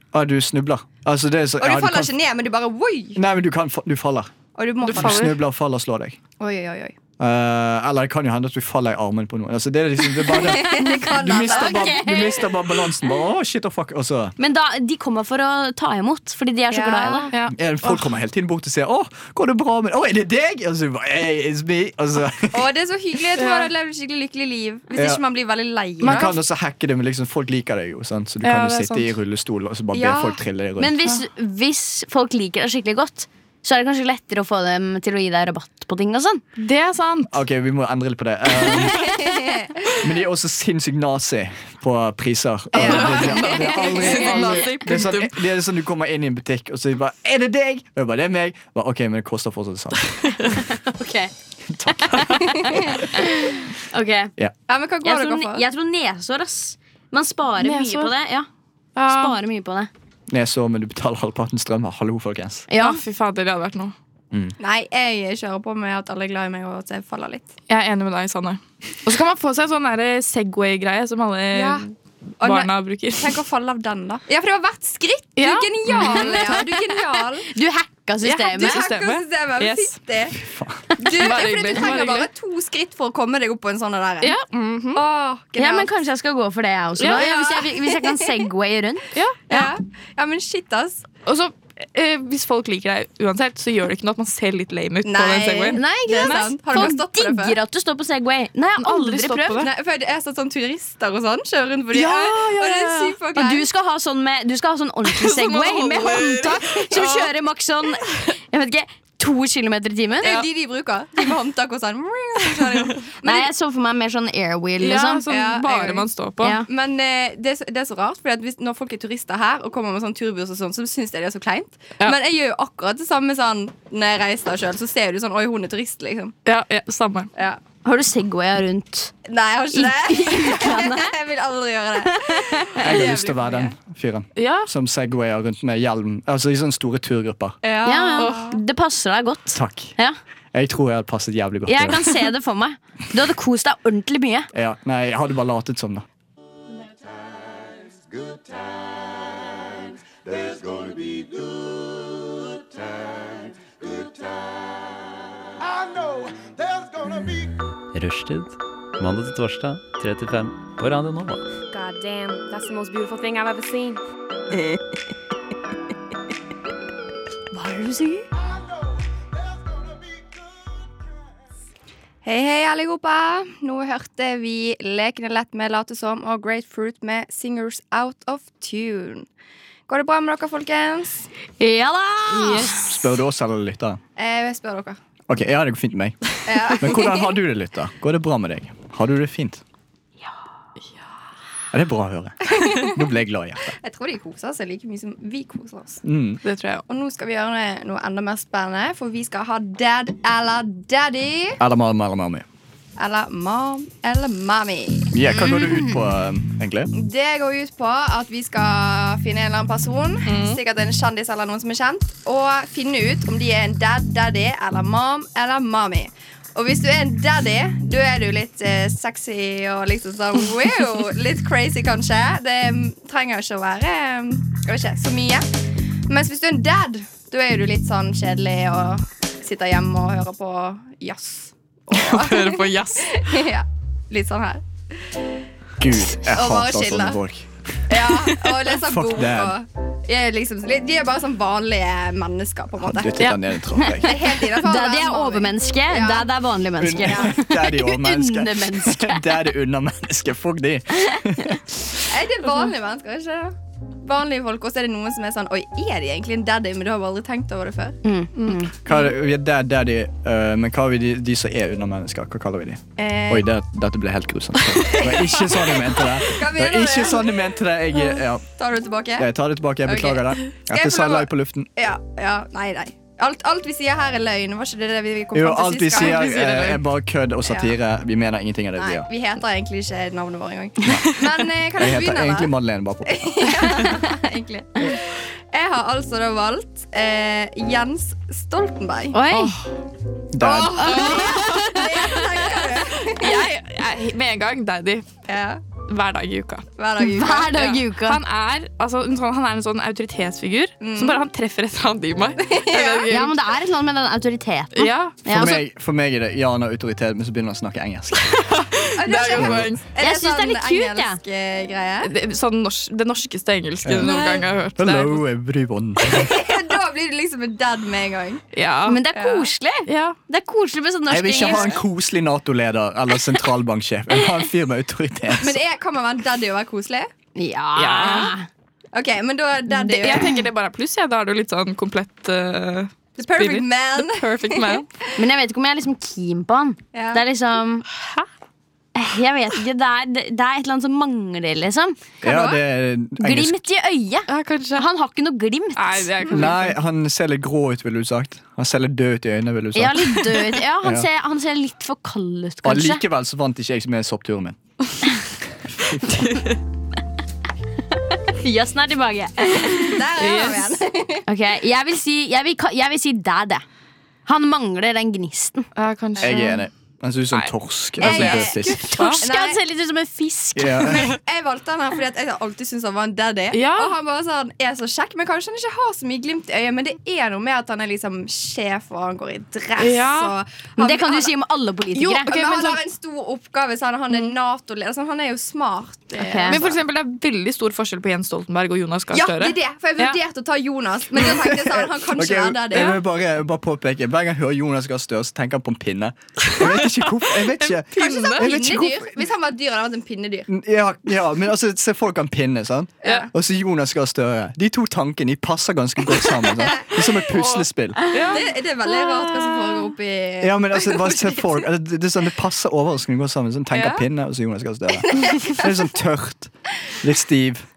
Ah, du snubler. Altså, det er så, Og ja, du du faller kan, ikke ned, men du bare woi! nei, men du, kan, fa- du faller. Og du må Du Du falle. faller. snubler, faller, slår deg. Oi, oi, oi, oi. Eh, eller det kan jo hende at du faller i armen på noen. Altså, det er liksom, det er bare det. Det kan Du være. mister bare, du mister bare balansen. Bare, «Åh, shit, oh, fuck. Og så Men da, de kommer for å ta imot, fordi de er så Ja. glad i deg. Ja. er det- folk kommer hele tiden bort og sier 'Å, går det bra med deg?' 'Å, er det deg?' Og så bare hey, 'It's me'. Og så, Å, det er så hyggelig. Jeg tror man hadde levd et skikkelig lykkelig liv. Hvis Ja. ikke man blir veldig lei. man da. kan også hacke det, men liksom, folk liker deg jo. Sant? Så du Ja, kan jo det er sitte sant. i rullestol og så bare Ja. be folk trille deg rundt. Men hvis, hvis folk liker deg skikkelig godt, så er det kanskje lettere å få dem til å gi deg rabatt på ting. og sånn Det er sant. Ok, vi må endre litt på det. Eh, men de er også sinnssykt nazi på priser. Eh, Det, det, det, er aldri, aldri, det, er sånn, det er sånn du kommer inn i en butikk, og så er de bare 'Er det deg?' Og jeg bare, 'Det er meg'. Jeg Bare, ok, men det koster fortsatt det samme. Ok Ja, men hva går Jeg dere tror, for? jeg tror nesår, ass. Man sparer Nesår? mye på det. Ja, Ja, sparer mye på det Nesår, men du betaler halvparten strøm. Hallo, folkens. ja. Ja, fy fader, det hadde vært noe. Nei, jeg kjører på med at alle er glad i meg, og at jeg faller litt. Jeg er enig med deg, Sanne. Og så kan man få seg en sånn der Segway-greie som alle Ja. Og nå- barna bruker. Tenk å falle av den, da. Ja, for det var hvert skritt! Du Ja. er genial, Lea. Du er genial. Du hacker hacka systemet. Du hacker systemet. Yes. Fytti. Du, det er Bare fordi hyggelig. du Bare trenger bare hyggelig. to skritt for å komme deg opp på en sånn der. Ja. mhm. Åh, Ja, men genialt. Kanskje jeg skal gå for det, jeg også. Ja, da. ja. Hvis, jeg, hvis jeg kan segway rundt. ja. ja, men shit, ass. Og så, eh, hvis folk liker deg uansett, så gjør det ikke noe at man ser litt lame ut på Nei. den segwayen. Nei, ikke Det er sant? sant. Har du bare Folk stått på det før? digger at du står på Segway. Nei, jeg har aldri, Aldri stått på prøvd. det. Nei, for jeg har sett sånn turister og sånn kjøre rundt på de Ja, ja, Og det er ja, ja. sykt folk Og her. du skal ha sånn, med, du skal ha sånn ordentlig Segway med holder. håndtak som kjører maks sånn Jeg vet ikke, to kilometer i timen. Det er jo de de bruker. De med håndtak og sånn. så kjører de. Nei, jeg så for meg mer sånn airwheel, Ja, liksom. sånn Ja, jeg bare òg. man står på. Ja. Men eh, det, er så- det er så rart, for hvis, når folk er turister her og kommer med sånn turburs, og sånn, så syns jeg det er så kleint. Ja. Men jeg gjør jo akkurat det samme sånn, når jeg reiser sjøl. Så ser du sånn Oi, hun er turist, liksom. Ja, ja, samme. Ja. Har du Segwaya rundt? Nei, jeg har ikke det. jeg vil aldri gjøre det. Jeg har lyst til å være den fyren Ja. som segwayer rundt med hjelm. Altså i sånne store turgrupper. Ja, Det passer deg godt. Takk. Ja. Jeg tror jeg hadde passet jævlig godt. Jeg i det. kan se det for meg. Du hadde kost deg ordentlig mye. Ja, nei, jeg hadde bare latet som, da. Rushtid. Mandag til torsdag, 3 til 5 på Radio Nova. God damn, that's the most beautiful thing I've ever seen. Hei, hei, alle sammen. Nå hørte vi Lekene lett med Late som og Great Fruit med Singers Out of Tune. Går det bra med dere, folkens? Ja da! Spør du oss eller lytteren? Eh, Jeg spør dere. Ok, ja, det går fint med meg. Ja. Men hvordan har du det, lytter? Går det bra med deg? Har du det fint? Ja. Ja, det er bra å høre. Nå ble jeg glad i hjertet. Jeg tror de koser seg like mye som vi koser oss. Mm. Det tror jeg òg. Og nå skal vi gjøre noe enda mer spennende, for vi skal ha dad eller daddy. Eller mamma eller mami. Eller mom eller mommy. Ja, hva går det ut på, eh, egentlig? Det går ut på at vi skal finne en eller annen person, sikkert en kjendis eller noen som er kjent, og finne ut om de er en dad, daddy eller mom eller mommy. Og hvis du er en daddy, da er du litt eh, sexy og liksom sånn wow, litt crazy kanskje. Det mm, trenger ikke å være mm, jeg vet ikke, så mye. Mens hvis du er en dad, da er du litt sånn kjedelig og sitter hjemme og hører på jazz. Hører på jazz. ja, litt sånn her. Gud, jeg Og bare hater chille. sånne folk. Ja, og leser Fuck bok that. og jeg er liksom, De er bare sånn vanlige mennesker, på en Du måte. titter ned i trapp, jeg. Det er helt innenfor å være Daddy er vanlig. overmenneske, daddy er vanlig menneske. Det er de overmenneske. Undermenneske. Det er det undermenneske. Fuck de. Er det vanlige mennesker, er ikke det? Vanlige folk, og så er det noen som er sånn Oi, er de egentlig en daddy, men du har bare aldri tenkt over det før? Mm. Hva er det, vi er der, der de, øh, men hva er vi de, de som er undermennesker? Hva kaller vi de? Eh, Oi, det, dette ble helt grusomt. Det var ikke sånn jeg mente det. Hva Det var mener ikke du? sånn jeg mente det. Jeg, ja, Tar du det tilbake? jeg tar det tilbake. Jeg beklager det. jeg Dette få sa jeg lov å- live på luften. Ja, ja, nei, nei. Alt, alt vi sier her, er løgn. Var ikke det det vi kom Jo, fram alt vi til sist gang? sier, Vi sier det eh, løgn. er bare kødd og satire. Vi mener ingenting av det vi Nei, gjør. vi heter egentlig ikke navnet vårt engang. Men eh, kan Jeg jeg heter begynne, egentlig eller? Madeleine Barpo. egentlig. Jeg har altså da valgt eh, Jens Stoltenberg. Oi, Dad. Jeg, jeg, med en gang daddy. Ja, Hver dag i uka. hver dag i uka. hver dag i uka. Han er, altså, en sånn, han er en sånn autoritetsfigur som bare han treffer et eller annet i meg. Jeg vet ikke. Ja, men det er et eller annet med den autoriteten. ja. Ja, For altså, meg, for meg er det Jan har autoritet, men så begynner han å snakke engelsk. Å, Det sånn- er jo ikke- poeng. Jeg synes det er litt sånn cute, jeg. engelsk eh, greie? Det- Sånn nors det norskeste engelske du noen gang har hørt. Det er- Hello, everyone. da blir du liksom en dad med en gang. Ja. men det er koselig. ja. Det er koselig med sånn Jeg norsk vil ikke ha en engelsk. koselig Nato-leder eller sentralbanksjef. Jeg vil ha en fyr med Men autoritet. er, kan man være daddy og være koselig? Ja. Ok, men da er daddy Jeg tenker det bare er pluss. Ja. Da er du litt sånn komplett eh, The perfect Billy. man. perfect man. Men jeg vet ikke om jeg er liksom keen på han. Ja. Det er liksom Jeg vet ikke, det er, det er et eller annet som mangler, liksom. Ja, det er engelsk. Glimt i øyet. Han har ikke noe glimt. Nei, det er Nei, han ser litt grå ut, ville du sagt. Han ser litt død ut i øynene, ville du Ja, sagt. litt død. Ja, han, Ja. Ser, han ser litt for kald ut, Og kanskje. likevel så vant ikke jeg med soppturen min. Ja, snart tilbake. Der er han igjen. Ok, jeg vil si, jeg vil, ka- jeg vil si dad, jeg. Han mangler den gnisten. ja, kanskje. Jeg er enig. Han ser ut som en torsk. Jeg- Altså, en død jeg- fisk. Torsk Nei. han ser litt ut som en fisk. Ja. Jeg valgte han her fordi at jeg har alltid syntes han var en daddy. Ja. Og han bare sånn, er så kjekk, men kanskje han ikke har så mye glimt i øyet. Men det er noe med at han er liksom sjef, og han går i dress. Ja. Og han, Men det kan du han- si om alle Jo, politikere. men ok, men han sånn- har en stor oppgave, så han, han er Nato-leder. Sånn, han er jo smart. eh, Ok. Men for eksempel, det er veldig stor forskjell på Jens Stoltenberg og Jonas Gahr Ja, Støre. det er det! For jeg vurderte å ta Jonas, men jeg tenkte jeg sånn, han kan Ok, ikke være daddy. jeg vil bare, jeg vil bare påpeke Hver gang jeg hører Jonas Gahr Støre, så tenker han på en pinne. Jeg vet ikke hvorfor. Jeg vet ikke. Kanskje sånn Jeg vet ikke pinnedyr. Hvis han var et dyr, hadde han vært en pinnedyr. Ja, ja, men altså, se folk kan pinne, sant? Ja. Og så Jonas Gahr Støre. De to tankene de passer ganske godt sammen. Sant? Det er som et puslespill. Det, det er veldig rart hva som foregår oppi Ja, men altså, bare se folk altså, det, det, er sånn, det passer overraskende godt sammen. Sånn, tenker Ja. pinne, og så Jonas Gahr Støre. Det er litt sånn tørt. Litt stiv.